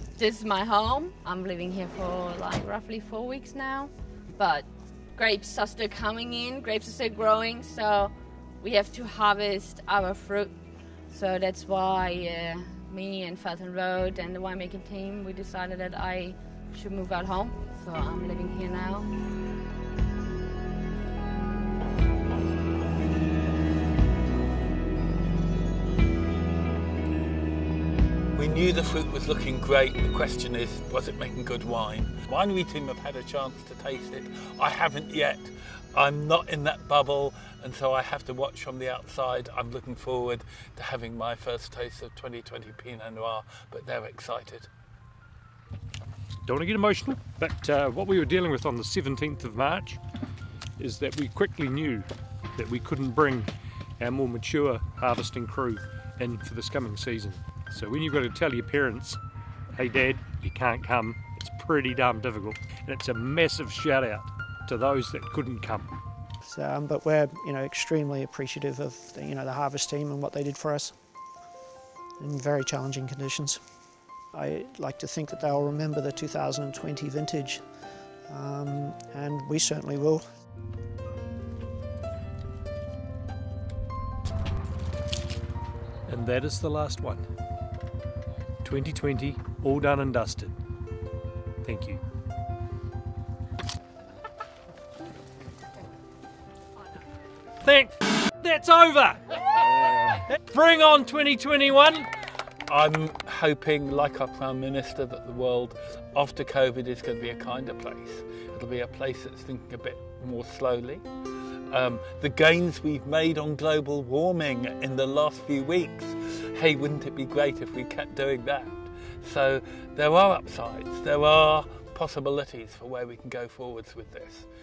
This is my home. I'm living here for like roughly four weeks now. But grapes are still coming in, grapes are still growing, so we have to harvest our fruit. So that's why uh, me and Felton Road and the winemaking team, we decided that I should move out home. So I'm living here now. Knew the fruit was looking great. The question is, was it making good wine? Winery team have had a chance to taste it. I haven't yet. I'm not in that bubble, and so I have to watch from the outside. I'm looking forward to having my first taste of 2020 Pinot Noir, but they're excited. Don't want to get emotional, but uh, what we were dealing with on the 17th of March is that we quickly knew that we couldn't bring our more mature harvesting crew in for this coming season. So when you've got to tell your parents, hey dad, you can't come, it's pretty damn difficult. And it's a massive shout out to those that couldn't come. Um, but we're you know extremely appreciative of the, you know the harvest team and what they did for us in very challenging conditions. I like to think that they'll remember the 2020 vintage, um, and we certainly will. And that is the last one. 2020, all done and dusted. Thank you. Thank. That's over. Bring on 2021. I'm hoping, like our Prime Minister, that the world after COVID is going to be a kinder place. It'll be a place that's thinking a bit more slowly. Um, the gains we've made on global warming in the last few weeks, hey, wouldn't it be great if we kept doing that? So there are upsides, there are possibilities for where we can go forwards with this.